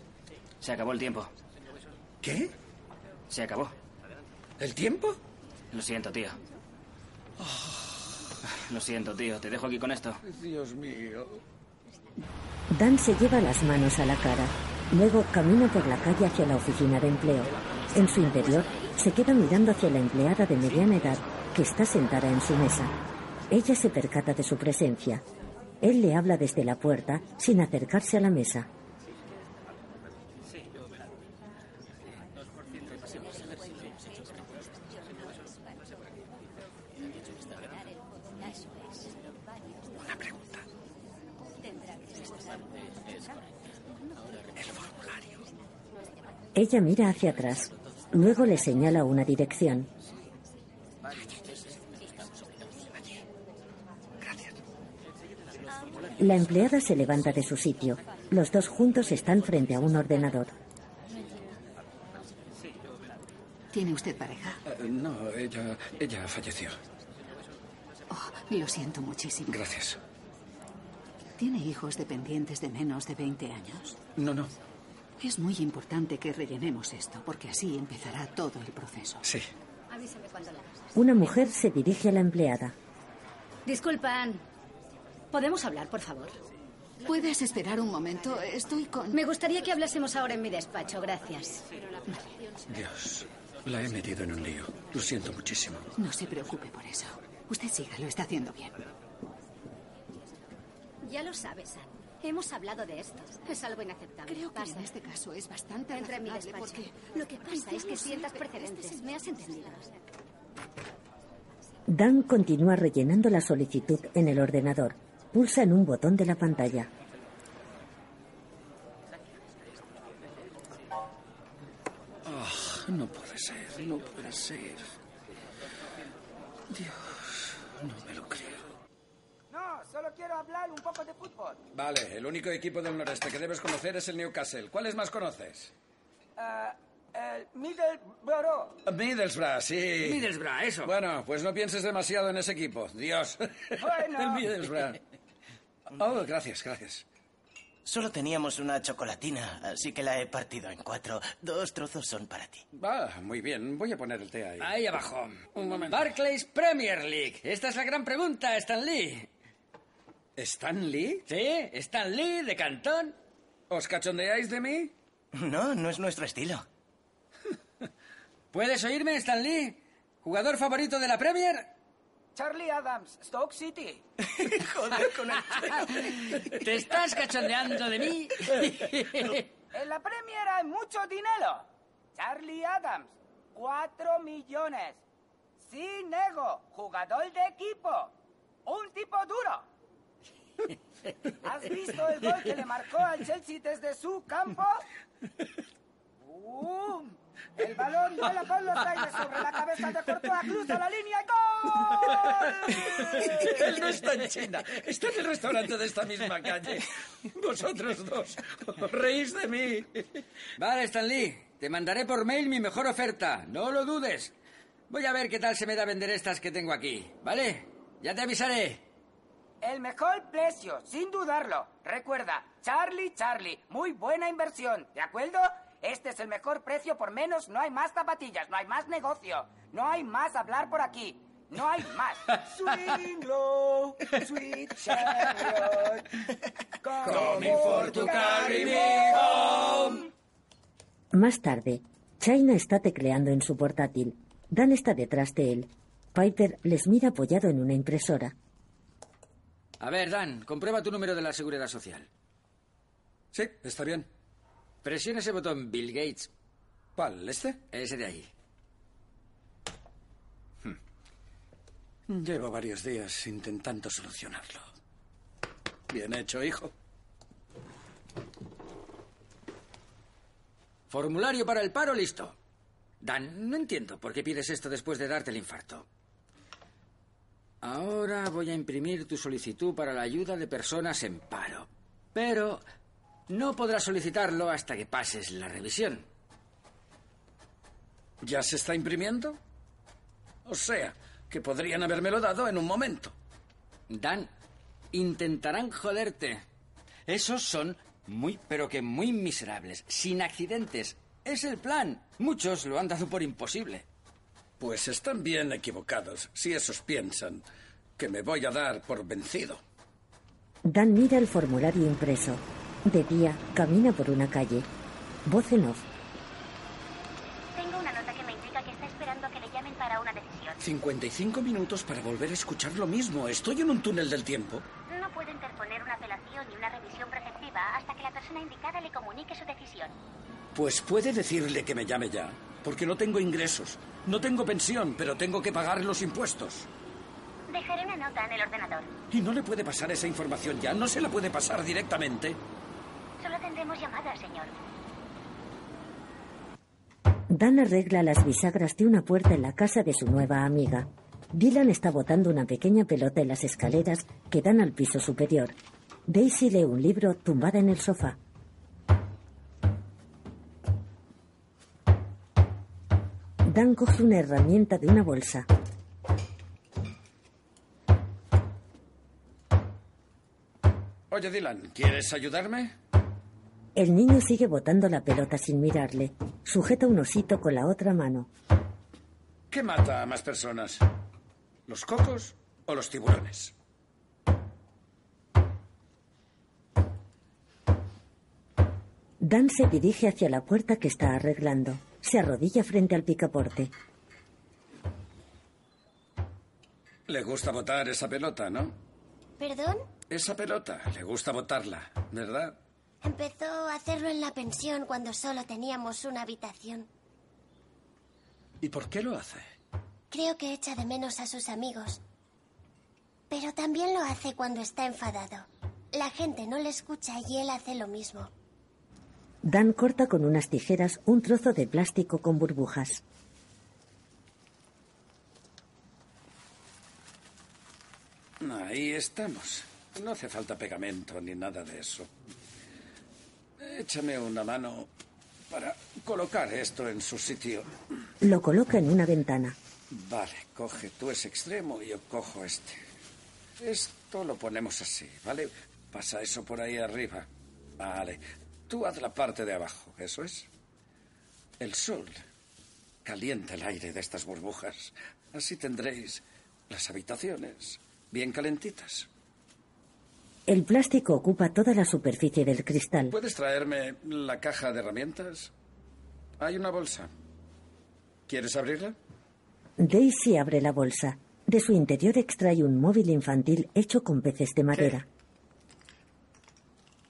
Se acabó el tiempo. ¿Qué? Se acabó. ¿El tiempo? Lo siento, tío. Lo siento, tío. Te dejo aquí con esto. Dios mío. Dan se lleva las manos a la cara. Luego camina por la calle hacia la oficina de empleo. En su interior, se queda mirando hacia la empleada de mediana edad que está sentada en su mesa. Ella se percata de su presencia. Él le habla desde la puerta sin acercarse a la mesa. Una pregunta. ¿El formulario Ella mira hacia atrás. Luego le señala una dirección. La empleada se levanta de su sitio. Los dos juntos están frente a un ordenador. ¿Tiene usted pareja? Eh, No, ella, ella falleció. Oh, lo siento muchísimo. Gracias. ¿Tiene hijos dependientes de menos de 20 años? No, no. Es muy importante que rellenemos esto, porque así empezará todo el proceso. Sí. Avísame cuando la hagas. Una mujer se dirige a la empleada. Disculpan. ¿Podemos hablar, por favor? ¿Puedes esperar un momento? Estoy con... Me gustaría que hablásemos ahora en mi despacho, gracias. Dios, la he metido en un lío. Lo siento muchísimo. No se preocupe por eso. Usted siga, lo está haciendo bien. Ya lo sabes, Anne. Hemos hablado de esto. Es algo inaceptable. Creo que Pasa. en este caso es bastante Entra en mi razonable despacho. porque... Lo que pasa Ya es que lo sé, sientas pero este precedentes. es- ¿Me has entendido? Dan continúa rellenando la solicitud en el ordenador. Pulsa en un botón de la pantalla. Ah, no puede ser, no puede ser. Dios, no me lo creo. No, solo quiero hablar un poco de fútbol. Vale, el único equipo del noreste que debes conocer es el Newcastle. ¿Cuáles más conoces? Ah, el Middlesbrough. Middlesbrough, sí. Middlesbrough, eso. Bueno, pues no pienses demasiado en ese equipo. Dios. Bueno. El Middlesbrough. Oh, gracias, gracias. Solo teníamos una chocolatina, así que la he partido en cuatro. Dos trozos son para ti. Va, muy bien. Voy a poner el té ahí. Ahí abajo. Barclays Premier League. Esta es la gran pregunta, Stan Lee. ¿Stan Lee? Sí, Stan Lee de Cantón. ¿Os cachondeáis de mí? No, no es nuestro estilo. ¿Puedes oírme, Stan Lee? ¿Jugador favorito de la Premier? Charlie Adams, Stoke City. Joder con ¿Te estás cachondeando de mí? En la Premier hay mucho dinero. Charlie Adams, 4 millones. Cinego, jugador de equipo. Un tipo duro. ¿Has visto el gol que le marcó al Chelsea desde su campo? ¡Bum! El balón vuela por los aires sobre la cabeza de Courtois, cruza la línea y ¡gol! Él no está en China. Está en el restaurante de esta misma calle. Vosotros dos. Os reís de mí. Vale, Stan Lee. Te mandaré por mail mi mejor oferta. No lo dudes. Voy a ver qué tal se me da vender estas que tengo aquí. ¿Vale? Ya te avisaré. El mejor precio, sin dudarlo. Recuerda, Charlie, Charlie, muy buena inversión, ¿de acuerdo? Este es el mejor precio, por menos no hay más zapatillas, no hay más negocio, no hay más hablar por aquí, no hay más. Swing low, sweet chariot, Coming for to carry me home. Más tarde, China está tecleando en su portátil. Dan está detrás de él. Piper les mira apoyado en una impresora. A ver, Dan, comprueba tu número de la seguridad social. Sí, está bien. Presiona ese botón, Bill Gates. ¿Cuál? ¿Este? Ese de ahí. Llevo varios días intentando solucionarlo. Bien hecho, hijo. Formulario para el paro listo. Dan, no entiendo por qué pides esto después de darte el infarto. Ahora voy a imprimir tu solicitud para la ayuda de personas en paro. Pero no podrás solicitarlo hasta que pases la revisión. ¿Ya se está imprimiendo? O sea, que podrían habérmelo dado en un momento. Dan, intentarán joderte. Esos son muy, pero que muy miserables, sin accidentes. Es el plan. Muchos lo han dado por imposible. Pues están bien equivocados si esos piensan que me voy a dar por vencido. Dan mira el formulario impreso. De día, camina por una calle. Voz en off. Tengo una nota que me indica que está esperando a que le llamen para una decisión. 55 minutos para volver a escuchar lo mismo. Estoy en un túnel del tiempo. No puedo interponer una apelación ni una revisión preceptiva hasta que la persona indicada le comunique su decisión. Pues puede decirle que me llame ya, porque no tengo ingresos. No tengo pensión, pero tengo que pagar los impuestos. Dejaré una nota en el ordenador. Y no le puede pasar esa información ya, no se la puede pasar directamente. Solo tendremos llamadas, señor. Dan arregla las bisagras de una puerta en la casa de su nueva amiga. Dylan está botando una pequeña pelota en las escaleras que dan al piso superior. Daisy lee un libro tumbada en el sofá. Dan coge una herramienta de una bolsa. Oye, Dylan, ¿quieres ayudarme? El niño sigue botando la pelota sin mirarle. Sujeta un osito con la otra mano. ¿Qué mata a más personas? ¿Los cocos o los tiburones? Dan se dirige hacia la puerta que está arreglando. Se arrodilla frente al picaporte. Le gusta botar esa pelota, ¿no? ¿Perdón? Esa pelota, le gusta botarla, ¿verdad? Empezó a hacerlo en la pensión cuando solo teníamos una habitación. ¿Y por qué lo hace? Creo que echa de menos a sus amigos. Pero también lo hace cuando está enfadado. La gente no le escucha y él hace lo mismo. Dan corta con unas tijeras un trozo de plástico con burbujas. Ahí estamos. No hace falta pegamento ni nada de eso. Échame una mano para colocar esto en su sitio. Lo coloca en una ventana. Vale, coge tú ese extremo y yo cojo este. Esto lo ponemos así, ¿vale? Pasa eso por ahí arriba. Vale. Tú haz la parte de abajo, eso es. El sol calienta el aire de estas burbujas. Así tendréis las habitaciones bien calentitas. El plástico ocupa toda la superficie del cristal. ¿Puedes traerme la caja de herramientas? Hay una bolsa. ¿Quieres abrirla? Daisy abre la bolsa. De su interior extrae un móvil infantil hecho con peces de madera.